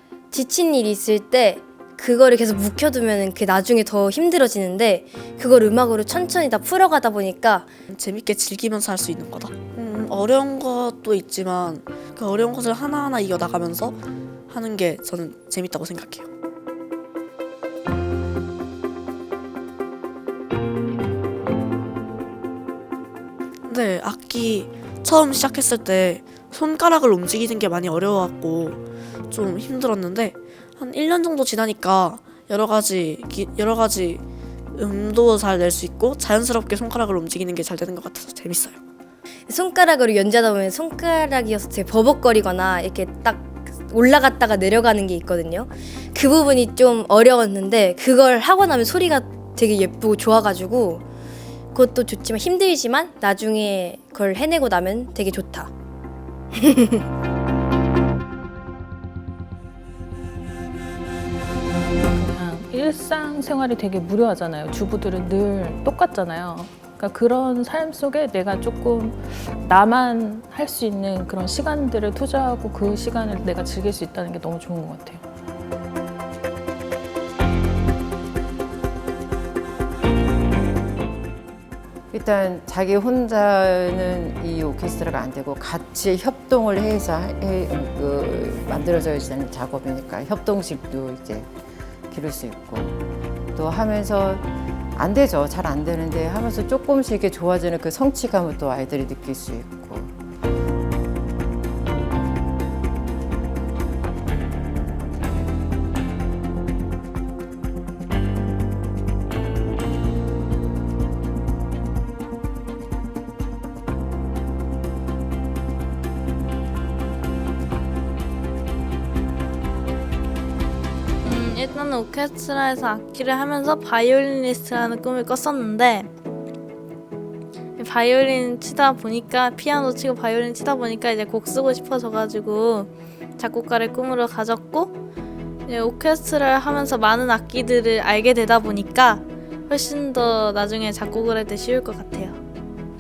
지친 일이 있을 때 그거를 계속 묵혀두면 그 나중에 더 힘들어지는데 그걸 음악으로 천천히 다 풀어가다 보니까 재밌게 즐기면서 할 수 있는 거다. 음, 어려운 것도 있지만 그 어려운 것을 하나하나 이겨 나가면서 하는 게 저는 재밌다고 생각해요. 근데 악기 처음 시작했을 때 손가락을 움직이는 게 많이 어려워갖고 좀 힘들었는데 한 1년 정도 지나니까 여러 가지 기- 여러 가지 음도 잘 낼 수 있고 자연스럽게 손가락을 움직이는 게 잘 되는 것 같아서 재밌어요. 손가락으로 연주하다 보면 손가락이어서 되게 버벅거리거나 이렇게 딱 올라갔다가 내려가는 게 있거든요. 그 부분이 좀 어려웠는데 그걸 하고 나면 소리가 되게 예쁘고 좋아가지고 그것도 좋지만 힘들지만 나중에 그걸 해내고 나면 되게 좋다. 그냥 일상생활이 되게 무료하잖아요. 주부들은 늘 똑같잖아요. 그러니까 그런 삶 속에 내가 조금 나만 할 수 있는 그런 시간들을 투자하고 그 시간을 내가 즐길 수 있다는 게 너무 좋은 것 같아요. 일단 자기 혼자는 이 오케스트라가 안 되고 같이 협동을 해서 해, 그, 만들어져야 되는 작업이니까 협동식도 이제 기를 수 있고 또 하면서 안 되죠. 잘 안 되는데 하면서 조금씩 이렇게 좋아지는 그 성취감을 또 아이들이 느낄 수 있고 음, 일단은 오케스트라에서 악기를 하면서 바이올리니스트라는 꿈을 꿨었는데 바이올린 치다 보니까 피아노 치고 바이올린 치다 보니까 이제 곡 쓰고 싶어져가지고 작곡가를 꿈으로 가졌고 오케스트라를 하면서 많은 악기들을 알게 되다 보니까 훨씬 더 나중에 작곡을 할 때 쉬울 것 같아요.